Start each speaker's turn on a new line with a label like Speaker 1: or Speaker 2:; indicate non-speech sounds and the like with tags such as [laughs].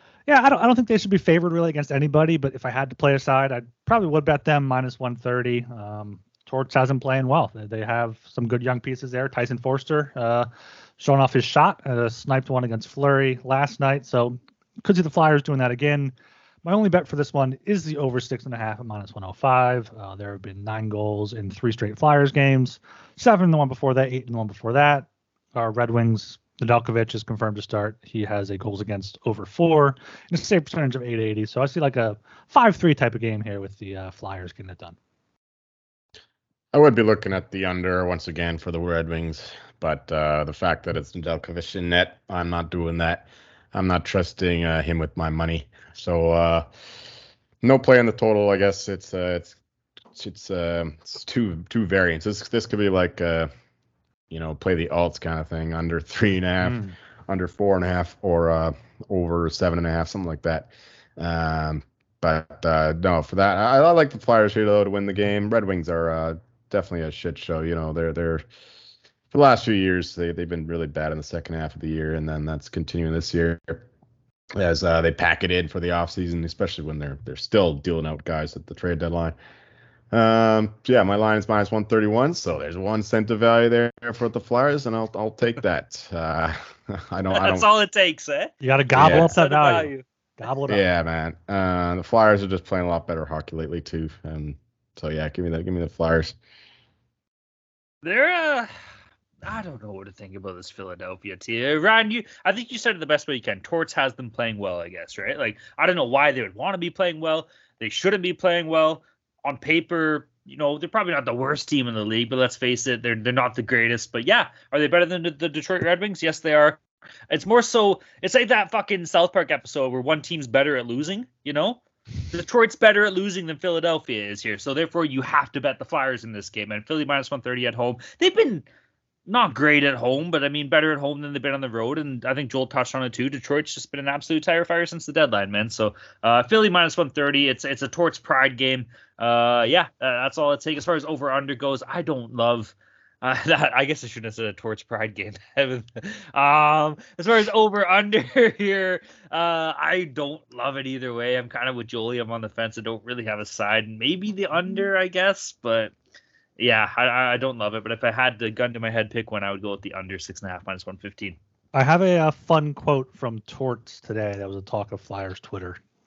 Speaker 1: yeah, I don't, I don't think they should be favored really against anybody. But if I had to play a side, I probably would bet them minus 130. Um, Torts hasn't playing well. They have some good young pieces there. Tyson Foerster uh, showing off his shot, uh, sniped one against Fleury last night. So could see the Flyers doing that again. My only bet for this one is the over six and a half at minus 105. Uh, there have been nine goals in three straight Flyers games, seven in the one before that, eight in the one before that. Our Red Wings, Nedeljkovic is confirmed to start. He has a goals against over four and a save percentage of 880. So I see like a 5 3 type of game here with the uh, Flyers getting it done.
Speaker 2: I would be looking at the under once again for the Red Wings, but uh, the fact that it's Nedeljkovic in net, I'm not doing that. I'm not trusting uh, him with my money. So uh, no play on the total. I guess it's uh, it's it's uh, it's two two variants. This this could be like uh, you know play the alts kind of thing under three and a half, mm. under four and a half, or uh, over seven and a half, something like that. Um, but uh, no, for that, I, I like the Flyers here though to win the game. Red Wings are uh, definitely a shit show. You know, they're they're the last few years they they've been really bad in the second half of the year, and then that's continuing this year as uh, they pack it in for the offseason, especially when they're they're still dealing out guys at the trade deadline. Um, yeah, my line is minus 131, so there's one cent of value there for the Flyers, and I'll I'll take that. Uh, [laughs] I don't.
Speaker 3: That's
Speaker 2: I
Speaker 3: all it takes, eh?
Speaker 1: You got to gobble yeah. up that value. value. Gobble it up.
Speaker 2: Yeah, man. Uh, the Flyers are just playing a lot better hockey lately too, and so yeah, give me that. Give me the Flyers.
Speaker 3: They're uh I don't know what to think about this Philadelphia team. Uh, Ryan, you I think you said it the best way you can. Torts has them playing well, I guess, right? Like I don't know why they would want to be playing well. They shouldn't be playing well. On paper, you know, they're probably not the worst team in the league, but let's face it, they're they're not the greatest. But yeah, are they better than the, the Detroit Red Wings? Yes, they are. It's more so it's like that fucking South Park episode where one team's better at losing, you know? Detroit's better at losing than Philadelphia is here. So therefore you have to bet the Flyers in this game. And Philly minus 130 at home. They've been not great at home, but I mean better at home than they've been on the road. And I think Joel touched on it too. Detroit's just been an absolute tire fire since the deadline, man. So uh, Philly minus 130. It's it's a Torts pride game. Uh, yeah, uh, that's all it takes. As far as over under goes, I don't love. [laughs] Uh, that I guess I shouldn't have said a Torts Pride game. [laughs] um, as far as over under [laughs] here, uh, I don't love it either way. I'm kind of with Jolie. I'm on the fence. I don't really have a side. Maybe the under, I guess, but yeah, I, I don't love it, but if I had the gun to my head pick one, I would go with the under six and a half minus one fifteen.
Speaker 1: I have a, a, fun quote from Torts today. That was a talk of Flyers Twitter.